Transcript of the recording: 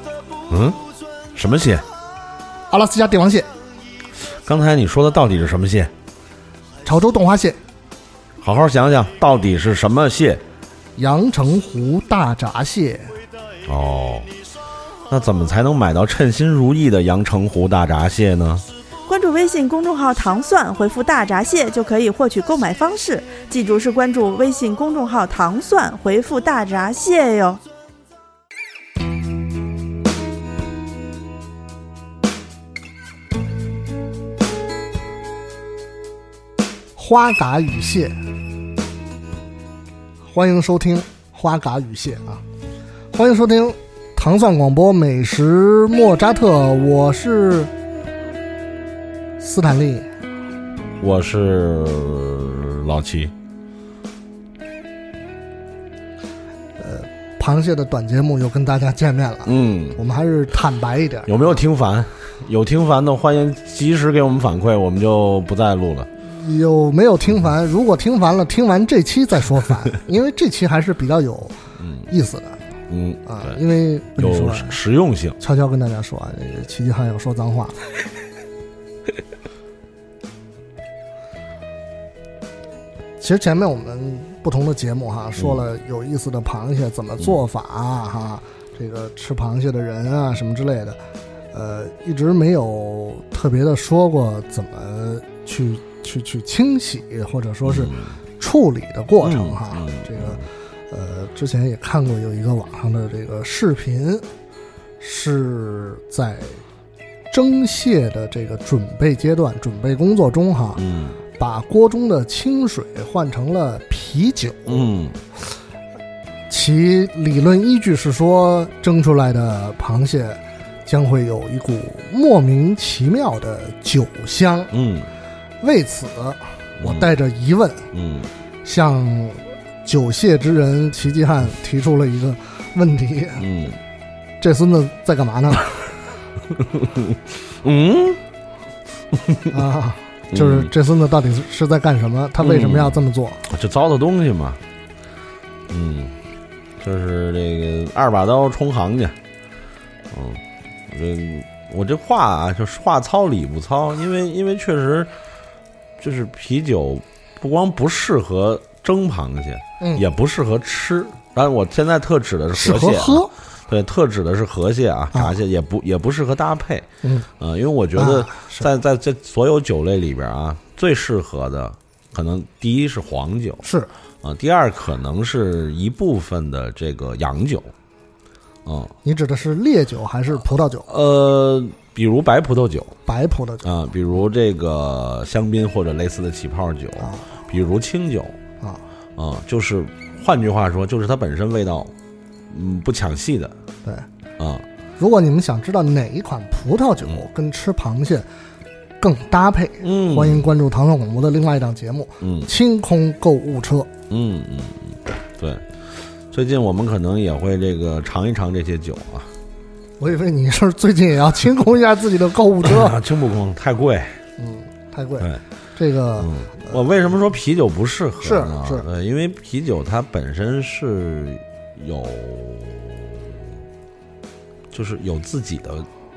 嗯，什么蟹？阿拉斯加帝王蟹、刚才你说的到底是什么蟹？潮州冻花蟹、好好想想，到底是什么蟹？阳澄湖大闸蟹，哦，那怎么才能买到称心如意的阳澄湖大闸蟹呢？关注微信公众号“糖蒜”，回复“大闸蟹”就可以获取购买方式。记住是关注微信公众号“糖蒜”，回复“大闸蟹”哟。花蛤与蟹。欢迎收听花蛤与蟹啊！欢迎收听糖蒜广播美食莫扎特，我是斯坦利。我是老七，螃蟹的短节目又跟大家见面了，嗯，我们还是坦白一点。有没有听烦？有听烦的，欢迎及时给我们反馈，我们就不再录了。有没有听烦？如果听烦了，听完这期再说 烦，因为这期还是比较有意思的嗯，啊。对，因为跟你说有啊，实用性。悄悄跟大家说啊，这个齐齐汉要说脏话。 其实前面我们不同的节目嗯哈，说了有意思的螃蟹怎么做法啊哈，这个吃螃蟹的人啊什么之类的，呃，一直没有特别的说过怎么去去去清洗或者说是处理的过程哈。嗯嗯嗯这个呃，之前也看过有一个网上的这个视频，是在蒸蟹的这个准备阶段、准备工作中哈，嗯把锅中的清水换成了啤酒。嗯其理论依据是说，蒸出来的螃蟹将会有一股莫名其妙的酒香。嗯为此，我带着疑问嗯向酒蟹之人齐继汉提出了一个问题：嗯这孙子在干嘛 呢？嗯，啊，就是这孙子到底是是在干什么？他为什么要这么做？这啊糟蹋东西嘛。嗯，就是这个二把刀冲行去。嗯，我这我这话啊，就是话糙理不糙，因为因为确实就是啤酒不光不适合蒸螃蟹，嗯也不适合吃。但我现在特指的是适河合蟹啊、喝，对，特指的是河蟹啊，啊闸蟹也不也不适合搭配。嗯，呃，因为我觉得啊是在在这所有酒类里边啊，最适合的可能第一是黄酒是啊、第二可能是一部分的这个洋酒，嗯你指的是烈酒还是葡萄酒？呃，比如白葡萄酒白葡萄酒啊、比如这个香槟或者类似的起泡酒，啊比如清酒啊，啊、就是换句话说，就是它本身味道嗯不抢戏的对。啊、如果你们想知道哪一款葡萄酒跟吃螃蟹更搭配，嗯，欢迎关注糖蒜广播的另外一档节目嗯。 《清空购物车》。嗯嗯，嗯，对。最近我们可能也会这个尝一尝这些酒啊，我以为你是最近也要清空一下自己的购物车， 啊，清不空太贵。嗯，太贵对。这个哎嗯，我为什么说啤酒不适合是呢？是对，因为啤酒它本身是有，就是有自己的，